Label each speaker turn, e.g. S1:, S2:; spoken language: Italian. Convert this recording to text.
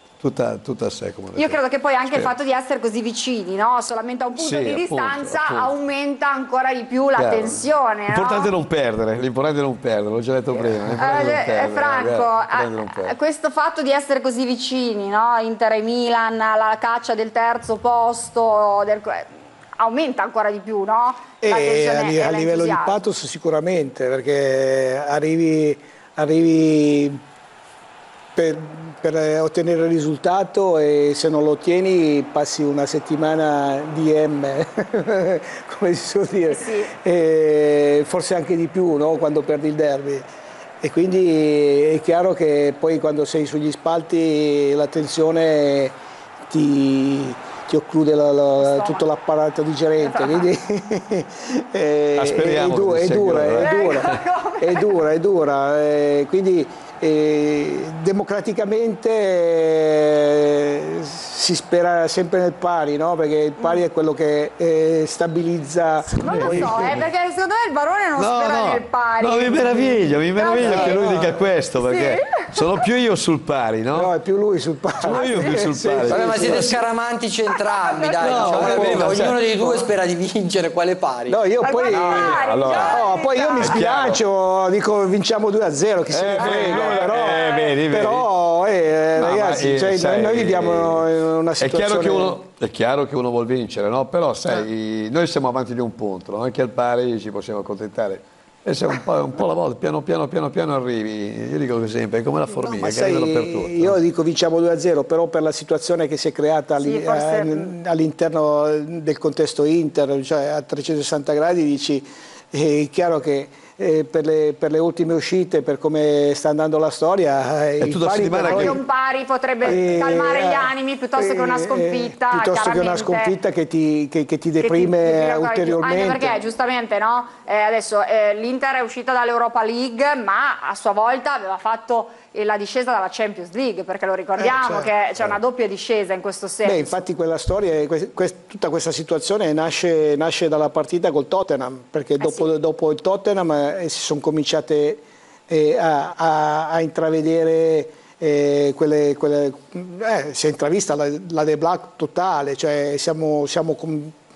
S1: tutta, tutta a sé.
S2: Io credo che poi anche Spero. il fatto di essere così vicini, no? solamente a un punto sì, di appunto, distanza, appunto. aumenta ancora di più la Chiaro. tensione.
S1: L'importante
S2: no?
S1: è non perdere, l'importante è non perdere, l'ho già detto prima.
S2: Eh, perdere, Franco, eh, questo fatto di essere così vicini, no? Inter e Milan, la caccia del terzo posto, del, aumenta ancora di più, no?
S3: E a, a livello di pathos sicuramente, perché arrivi, arrivi per, per, ottenere il risultato e se non lo ottieni passi una settimana di M, come si suol dire, sì. forse anche di più no? quando perdi il derby. E quindi è chiaro che poi quando sei sugli spalti la tensione ti, ti occlude la, la, tutto l'apparato digerente, quindi
S1: è, è, dura, è, dura,
S3: è, dura, è dura, è dura, quindi e democraticamente eh, si spera sempre nel pari, no? perché il pari è quello che eh, stabilizza.
S2: Non lo so, eh, perché secondo me il barone non no, spera
S1: no,
S2: nel pari.
S1: No, mi meraviglio, mi meraviglio no, che lui dica questo, perché sì? Sono più io sul pari, no?
S3: No, è più lui sul pari.
S1: Sono io più sul pari.
S4: Vabbè, ma siete scaramantici entrambi, dai. No, diciamo, ognuno dei due spera di vincere quale pari.
S3: No, io poi, allora, poi io mi sbilancio, dico vinciamo 2 a 0, che se ne frega però, eh, vedi, però eh, no, ragazzi, ma, cioè, sai, noi viviamo una situazione...
S1: È chiaro che uno, è chiaro che uno vuol vincere, no? però sai, eh. noi siamo avanti di un punto, no? anche al pari ci possiamo accontentare. E se un po', un po', alla volta, piano piano piano piano arrivi, io dico sempre, è come la formica, no,
S3: sai,
S1: dappertutto.
S3: Io dico vinciamo 2-0, però per la situazione che si è creata sì, eh, all'interno del contesto Inter, cioè a 360 gradi dici, è chiaro che eh, per, le, per, le, ultime uscite, per come sta andando la storia.
S2: Eh, pari, però, un pari potrebbe eh, calmare gli animi piuttosto che una eh, sconfitta.
S3: piuttosto che una sconfitta che ti, che, che ti deprime che ti, ulteriormente.
S2: Anche perché giustamente no? Eh, adesso l'Inter è uscita dall'Europa League, ma a sua volta aveva fatto la discesa dalla Champions League, perché lo ricordiamo eh, certo, che c'è certo. una doppia discesa in questo senso.
S3: Beh, infatti quella storia, tutta questa situazione nasce, nasce dalla partita col Tottenham, perché dopo, eh sì. dopo il Tottenham eh, si sono cominciate eh, a, a, a, intravedere eh, quelle, quelle eh, si è intravista la, la De Black totale, cioè siamo, siamo com,